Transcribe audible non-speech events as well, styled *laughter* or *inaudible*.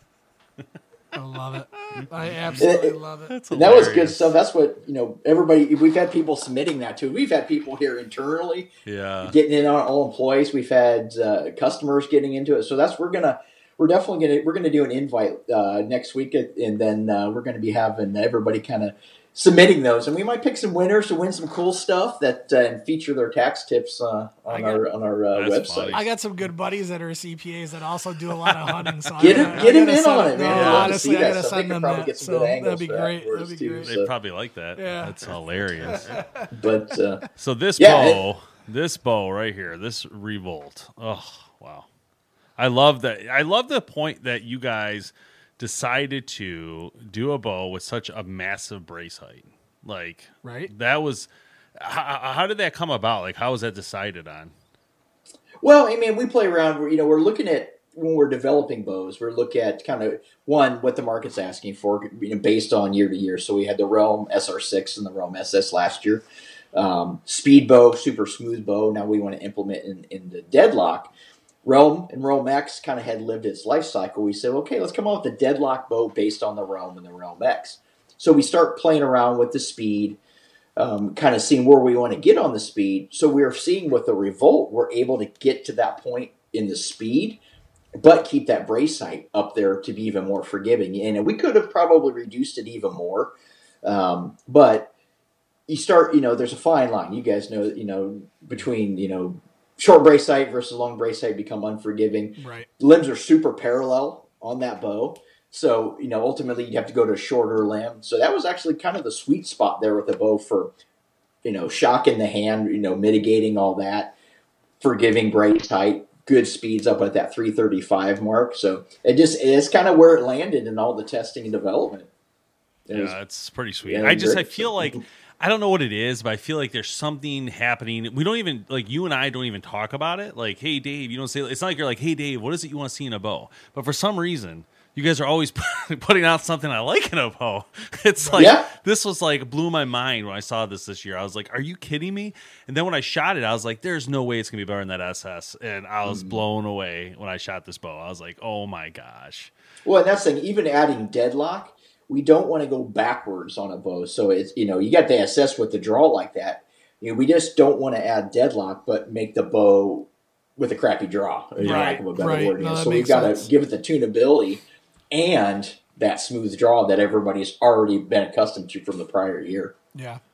I love it. I absolutely love it. And that was good stuff. That's what you know. Everybody, we've had people submitting that too. We've had people here internally Yeah. getting in on all employees. We've had uh, customers getting into it. So that's we're gonna we're we're definitely gonna we're gonna do an invite uh, next week, and then uh, we're gonna be having everybody kind of submitting those, and we might pick some winners to win some cool stuff that uh, and feature their tax tips uh, on got- our on our uh, website. I got some good buddies that are CPAs that also do a lot of hunting. So Get I him- gotta- get I him gotta in on it, man. no, I'd honestly, I gotta send them probably that. get some So good angles that'd be great. That'd be too, great. They'd so- probably like that. Yeah. That's hilarious. *laughs* But uh, So this Yeah, it- bow, this bow right here, this revolt. Oh wow, I love that. I love the point that you guys decided to do a bow with such a massive brace height. Like, Right. That was. How, how did that come about? Like, how was that decided on? Well, I mean, we play around. You know, we're looking at when we're developing bows. We're looking at kind of one what the market's asking for, you know, based on year to year. So we had the Realm SR6 and the Realm SS last year. Um, speed bow, super smooth bow. Now we want to implement in, in the deadlock. Realm and Realm X kind of had lived its life cycle. We said, okay, let's come up with a deadlock bow based on the Realm and the Realm X. So we start playing around with the speed, um, kind of seeing where we want to get on the speed. So we're seeing with the Revolt, we're able to get to that point in the speed, but keep that brace height up there to be even more forgiving. And we could have probably reduced it even more, um, but you start, you know, there's a fine line. You guys know, you know, between you know short brace height versus long brace height become unforgiving. Right. Limbs are super parallel on that bow. So, you know, ultimately you'd have to go to a shorter limb. So that was actually kind of the sweet spot there with the bow for, you know, shock in the hand, you know, mitigating all that, forgiving brace height, good speeds up at that 335 mark. So it just, it's kind of where it landed in all the testing and development. It was- Yeah, it's pretty sweet. I just great. I feel like *laughs* I don't know what it is, but I feel like there's something happening. We don't even like you and I don't even talk about it. Like, hey Dave, you don't say it's not like you're like, hey Dave, what is it you want to see in a bow? But for some reason, you guys are always *laughs* putting out something I like in a bow. *laughs* It's like Yeah. this was like blew my mind when I saw this this year. I was like, are you kidding me? And then when I shot it, I was like, there's no way it's gonna be better than that SS. And I Mm. was blown away when I shot this bow. I was like, oh my gosh. Well, and that's the thing. Even adding deadlock, we don't want to go backwards on a bow. So it's you know you got to assess with the draw like that. You know, we just don't want to add deadlock, but make the bow with a crappy draw. For lack of a better right. word. No, so we've got to give it the tunability and that smooth draw that everybody's already been accustomed to from the prior year. Yeah.